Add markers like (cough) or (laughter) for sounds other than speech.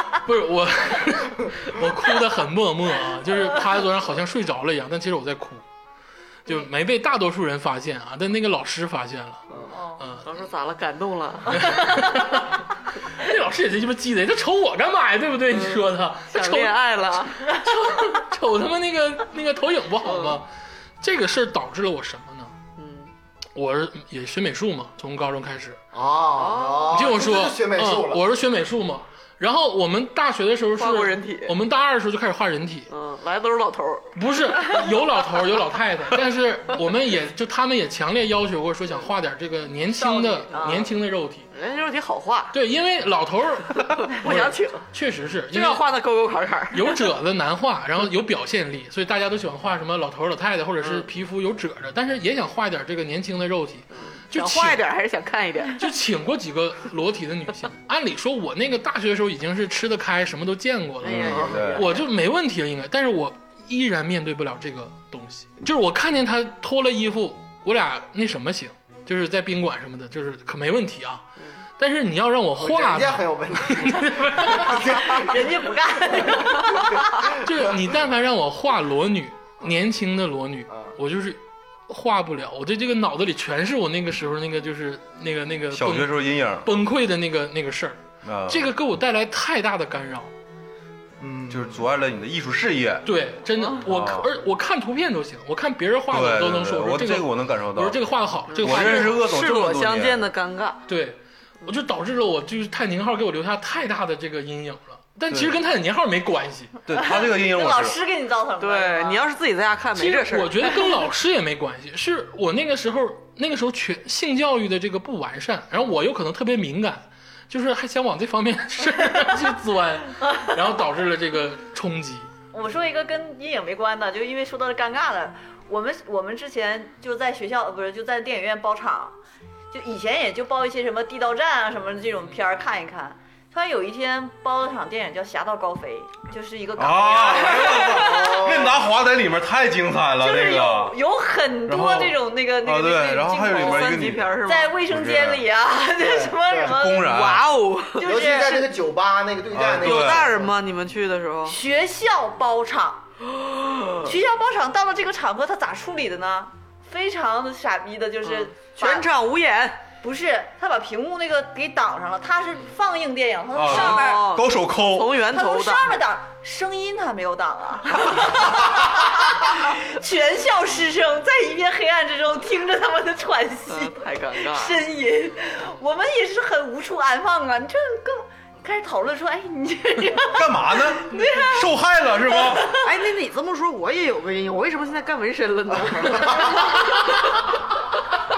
不是我， (laughs) 我哭得很默默啊，就是趴在桌上好像睡着了一样，但其实我在哭，就没被大多数人发现啊，但那个老师发现了，嗯老师咋了？感 (laughs) 动了，那老师也是鸡巴鸡贼，他瞅我干嘛呀？对不对？你说他，他想瞅恋爱了， (laughs) 瞅他妈那个那个投影不好嗯吗？这个事儿导致了我什么呢？嗯，我是也学美术嘛，从高中开始，啊，哦你听我这就说，是学美术嗯了，我是学美术嘛。然后我们大学的时候是画过人体我们大二的时候就开始画人体，嗯，来的都是老头儿，不是有老头儿有老太太，但是我们也就他们也强烈要求过，说想画点这个年轻的少女、啊年轻的肉体。人家肉体好画，对，因为老头儿不想请，确实是就因为要画的沟沟坎 (laughs) 坎儿。有褶子难 (laughs) 画，然后有表现力，所以大家都喜欢画什么老头儿老太太，或者是嗯皮肤有褶子，但是也想画点这个年轻的肉体，就想请画一点还是想看一嗯点？就请过几个裸体的女 (laughs) 性。按理说，我那个大学的时候已经是吃得开，什么都见过了。哎呀，对我就没问题了，应该，但是我依然面对不了这个东西。就是我看见他脱了衣服，我俩那什么行，就是在宾馆什么的，就是可没问题啊。嗯但是你要让我画人家他，很有问题。人家不干， (laughs) 就是你但凡让我画裸女，嗯年轻的裸女啊，我就是画不了。我的这个脑子里全是我那个时候那个就是那个那个小学时嗯崩候阴影啊，崩溃的那个那个事儿，这个给我带来太大的干扰。 (laughs) 嗯，就是阻碍了你的艺术事业。对，真的，我啊而我看图片都行，我看别人画的对我都能说对我我说这这个我能感受我到。嗯说这个画的好，这个我画的认识鄂总赤这么裸多相见年，的尴尬，对，我就导致了我就是泰宁号给我留下太大的这个阴影了。但其实跟泰坦尼号没关系，对他这个阴影那我老知道。师给你造成的。对你要是自己在家看没其这实事儿，我觉得跟老师也没关 (laughs) 系，是我那个时候那个时候全性教育的这个不完善，然后我有可能特别敏感，就是还想往这方面的事儿去 (laughs) 钻，然后导致了这个冲击。我说一个跟阴影没关的，就因为说到了尴尬了。我们我们之前就在学校，呃不是就在电影院包场，就以前也就包一些什么地道战啊什么这种片儿看一看。突然有一天包了场电影叫《侠盗高飞》，就是一个港啊片，任达华在里面太精彩了，儿，就是那有个有很然多后这种那个那啊个那对，个然后还有里镜头面一个三级女片儿是吗？ (laughs) 在卫生间里啊， (laughs) 这什么对什么公然哇 (laughs) 哦，就尤其在那是个酒吧那个对啊战那对个，有大人吗？你们去的时候？学校包场，学校包场到了这个场合，他咋处理的呢？非常傻逼的，就是把嗯全场无眼，不是他把屏幕那个给挡上了，他是放映电影，他啊从上面、哦高手抠从，源他头从的。上面挡，声音他没有挡啊， (laughs) 全校师生在一片黑暗之中听着他们的喘息。嗯太尴尬了。呻吟，我们也是很无处安放啊！你这更开始讨论说，哎，你这干嘛呢？ (laughs) 啊受害了 (laughs) 是吗？ (laughs) 哎，那你这么说，我也有个阴影。我为什么现在干纹身了 (laughs) 呢？